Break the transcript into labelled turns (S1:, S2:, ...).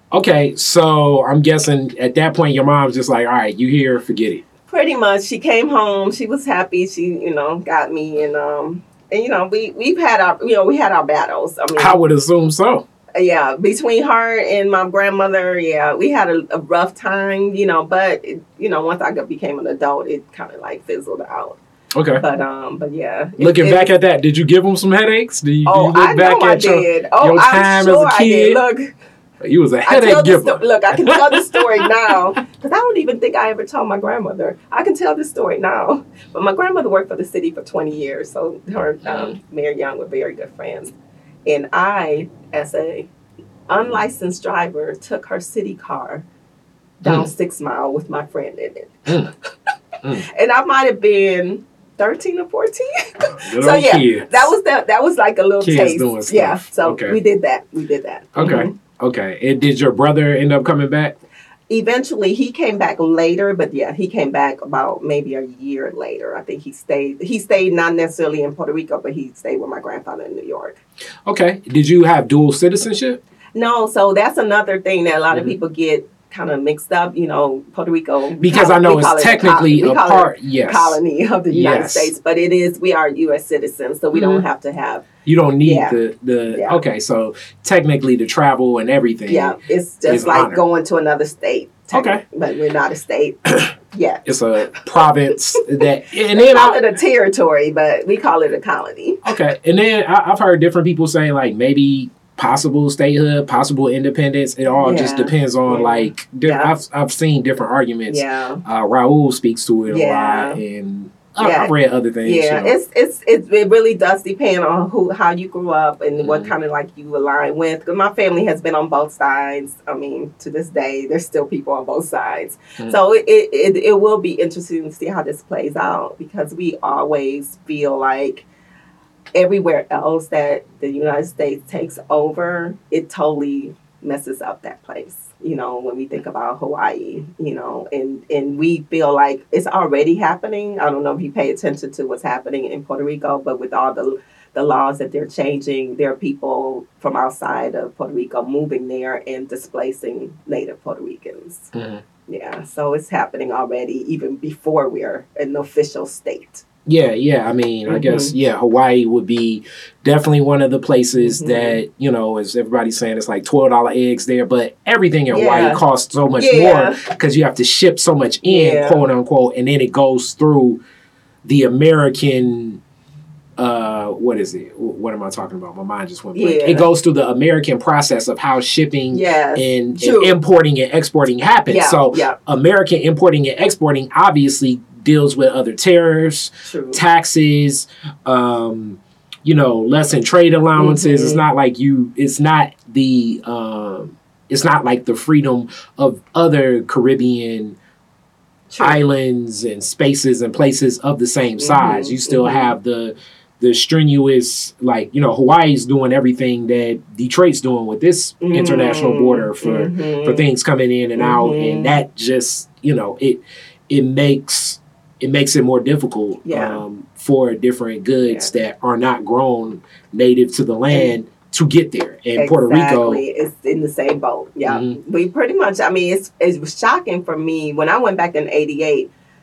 S1: Okay, so I'm guessing at that point your mom's just like, all right, you here, forget it.
S2: Pretty much, she came home. She was happy. She you know got me, and um and you know we we've had our you know we had our battles. I mean,
S1: I would assume so.
S2: yeah, between her and my grandmother, yeah, we had a, a rough time, you know. But it, you know, once I became an adult, it kind of like fizzled out.
S1: Okay.
S2: But um, but yeah,
S1: Looking
S2: it-
S1: back at that, did you give them some headaches? Do you, do
S2: Oh,
S1: you look
S2: I
S1: back
S2: know I
S1: at your
S2: did. Oh,
S1: your
S2: I'm
S1: time as
S2: a
S1: a
S2: I
S1: kid?
S2: did. Look,
S1: you was a
S2: I
S1: headache giver.
S2: sto- look, I can tell this story now because I don't even think I ever told my grandmother. I can tell this story now, but my grandmother worked for the city for 20 years, so her um, Mayor Young were very good friends, and I, as a unlicensed driver, took her city car down
S1: Mm.
S2: Six Mile with my friend in it,
S1: Mm. Mm.
S2: and I might have been 13 or 14.
S1: Good
S2: so yeah,
S1: kids.
S2: that was that. That was like a little
S1: Kids
S2: taste. Yeah, so
S1: Okay.
S2: we did that. We did that.
S1: Okay.
S2: Mhm.
S1: Okay. And did your brother end up coming back?
S2: eventually he came back later, but yeah, he came back about maybe a year later. I think he stayed. He stayed not necessarily in Puerto Rico, but he stayed with my grandfather in New York.
S1: Okay. Did you have dual citizenship?
S2: No, so that's another thing that a lot
S1: Mhm.
S2: of people get kind of mixed up. You know, Puerto Rico
S1: Because I know it's
S2: call it a col-
S1: technically a part. Yes.
S2: colony of the United
S1: Yes.
S2: States, but it is we are U.S. citizens, so we don't
S1: Mhm.
S2: have to have.
S1: You don't need
S2: Yeah.
S1: the the.
S2: Yeah.
S1: Okay, so technically the travel and everything.
S2: Yeah, it's just like
S1: honored.
S2: going to another state.
S1: Okay.
S2: but we're not a state. yeah.
S1: It's a province that, and then
S2: call
S1: I,
S2: it a territory, but we call it a colony.
S1: okay, and then I, I've heard different people say like maybe possible statehood, possible independence. It all just depends on
S2: Yeah.
S1: like. Di-
S2: Yeah.
S1: I've I've seen different arguments.
S2: Yeah.
S1: Uh, Raul speaks to it a lot, and I,
S2: Yeah.
S1: I've read other things.
S2: Yeah,
S1: you know.
S2: it's it's it, it really does depend on who how you grew up and what
S1: Mhm.
S2: kind of like you align with. 'Cause my family has been on both sides. I mean, to this day, there's still people on both sides.
S1: Mhm.
S2: So it it it will be interesting to see how this plays out because we always feel like everywhere else that the United States takes over, it totally messes up that place. You know, when we think about Hawaii, you know, and and we feel like it's already happening. I don't know if you pay attention to what's happening in Puerto Rico, but with all the the laws that they're changing, there are people from outside of Puerto Rico moving there and displacing native Puerto Ricans.
S1: Mhm.
S2: Yeah, so it's happening already even before we're an official state.
S1: Yeah, yeah. I mean, I guess
S2: Mm-hmm.
S1: yeah, Hawaii would be definitely one of the places
S2: Mhm.
S1: that you know, as everybody's saying, it's like twelve dollar eggs there, but everything in Hawaii costs so much
S2: Yeah.
S1: more because you have to ship so much in,
S2: Yeah.
S1: quote unquote, and then it goes through the American. Uh, what is it? What am I talking about? My mind just went blank.
S2: Yeah.
S1: It goes through the American process of how shipping
S2: Yes.
S1: and, and importing and exporting happens.
S2: yeah,
S1: So
S2: yeah,
S1: American importing and exporting obviously deals with other tariffs,
S2: true.
S1: taxes, um, you know, less in trade allowances. It's
S2: Mhm.
S1: not like you. It's not the. Um, it's not like the freedom of other Caribbean
S2: true.
S1: islands and spaces and places of the same size.
S2: Mhm,
S1: You still
S2: mhm.
S1: have the the strenuous like you know Hawaii's doing everything that Detroit's doing with this international
S2: Mhm,
S1: border for for things coming in and out and that just you know it it makes it makes it more difficult
S2: Yeah.
S1: um, for different goods that are not grown native to the land to get there and Puerto Rico
S2: is in the same boat. Yeah.
S1: Mhm.
S2: We pretty much, I mean, it's, it was shocking for me. When I went back in 88,